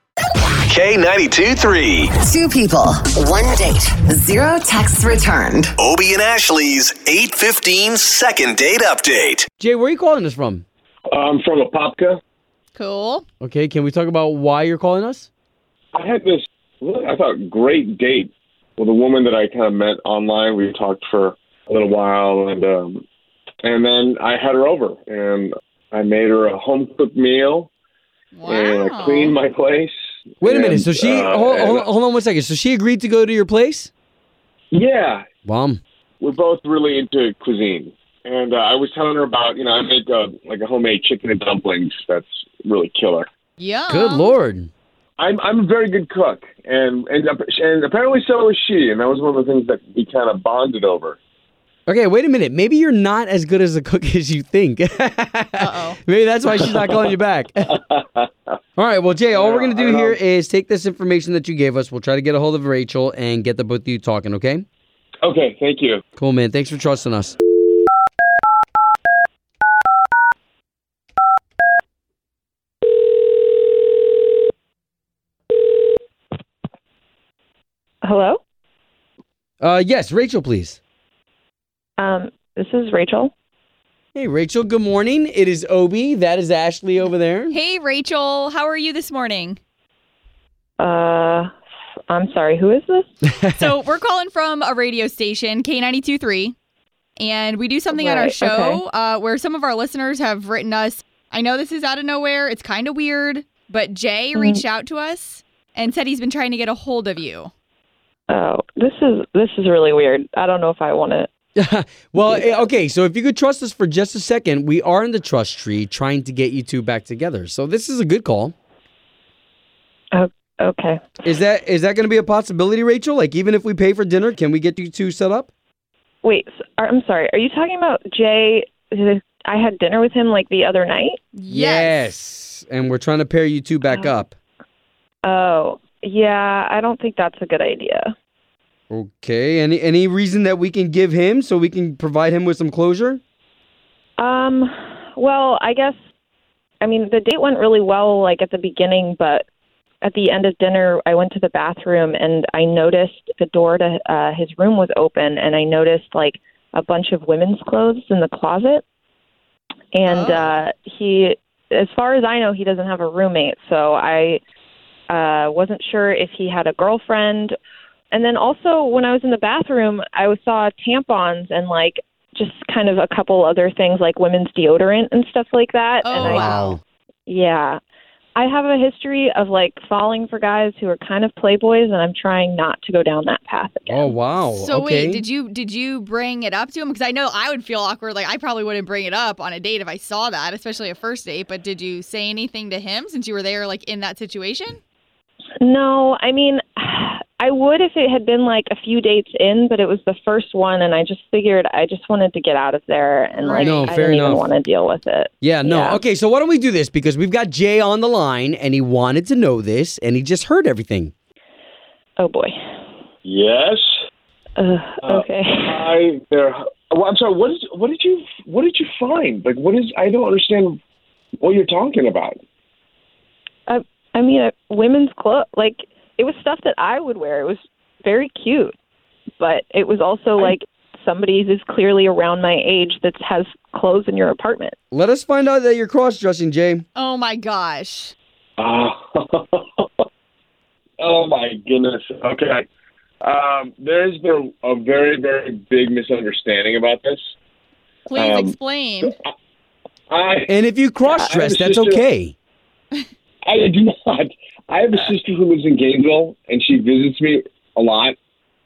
K92 3. Two people, one date, zero texts returned. Obie and Ashley's 815 second date update. Jay, where are you calling us from? I'm from Apopka. Cool. Okay, can we talk about why you're calling us? I had this, I thought, great date with a woman that I kind of met online. We talked for a little while, and um, and then I had her over, and I made her a home cooked meal, Wow. and I cleaned my place. Wait a minute. and, So she uh, hold, and- hold, hold on one second. So she agreed to go to your place? yeah, Bomb. we're both really into cuisine, and uh, I was telling her about you know I make uh, like a homemade chicken and dumplings that's really killer. Yeah. Good lord. I'm I'm a very good cook, and and and apparently so is she, and that was one of the things that we kind of bonded over. Okay, wait a minute. Maybe you're not as good as a cook as you think. Uh-oh. Maybe that's why she's not calling you back. all right, well, Jay, all we're going to do I know. here is take this information that you gave us. We'll try to get a hold of Rachel and get the both of you talking, okay? Okay, thank you. Cool, man. Thanks for trusting us. Hello. Uh, yes, Rachel, please. Um, this is Rachel. Hey, Rachel, good morning. It is Obi. That is Ashley over there. Hey, Rachel. How are you this morning? Uh, I'm sorry. Who is this? so we're calling from a radio station, K92.3, and we do something on our Right, show okay. uh, where some of our listeners have written us. I know this is out of nowhere. It's kind of weird, but Jay Mm-hmm. reached out to us and said he's been trying to get a hold of you. Oh, this is this is really weird. I don't know if I want it. well, eh, okay, so if you could trust us for just a second, we are in the trust tree trying to get you two back together. So this is a good call. Oh, okay. Is that is that going to be a possibility, Rachel? Like even if we pay for dinner, can we get you two set up? Wait. s- are- I'm sorry. Are you talking about Jay? I had dinner with him like the other night. Yes. And we're trying to pair you two back Uh-huh. up. Oh, yeah. I don't think that's a good idea. Okay. Any any reason that we can give him so we can provide him with some closure? Um, well, I guess. I mean, the date went really well, like at the beginning, but at the end of dinner, I went to the bathroom and I noticed the door to uh, his room was open, and I noticed like a bunch of women's clothes in the closet. And Oh. uh, he, as far as I know, he doesn't have a roommate, so I uh, wasn't sure if he had a girlfriend. And then also, when I was in the bathroom, I saw tampons and like just kind of a couple other things like women's deodorant and stuff like that. Oh, and I, wow. yeah. I have a history of like falling for guys who are kind of playboys, and I'm trying not to go down that path again. Oh wow. so okay. wait, did you did you bring it up to him? Because I know I would feel awkward. Like I probably wouldn't bring it up on a date if I saw that, especially a first date. But did you say anything to him since you were there, like in that situation? No, I mean, I would if it had been like a few dates in, but it was the first one, and I just figured I just wanted to get out of there, and like No, I fair didn't even enough. want to deal with it. Yeah, no. Yeah. Okay, so why don't we do this? Because we've got Jay on the line and he wanted to know this and he just heard everything. Oh boy. Yes. Ugh, okay. I there. Well, I'm sorry. What is? What did you? What did you find? Like, what is? I don't understand what you're talking about. I, I mean, uh, women's clothes, like it was stuff that I would wear. It was very cute, but it was also like somebody who's clearly around my age that has clothes in your apartment. Let us find out that you're cross dressing, Jay. Oh my gosh. Ah. oh my goodness. Okay. Um, there's been a very, very big misunderstanding about this. Please Um, explain. I And if you cross dress, Yeah, I that's was just- okay. I do not. I have a sister who lives in Gainesville, and she visits me a lot.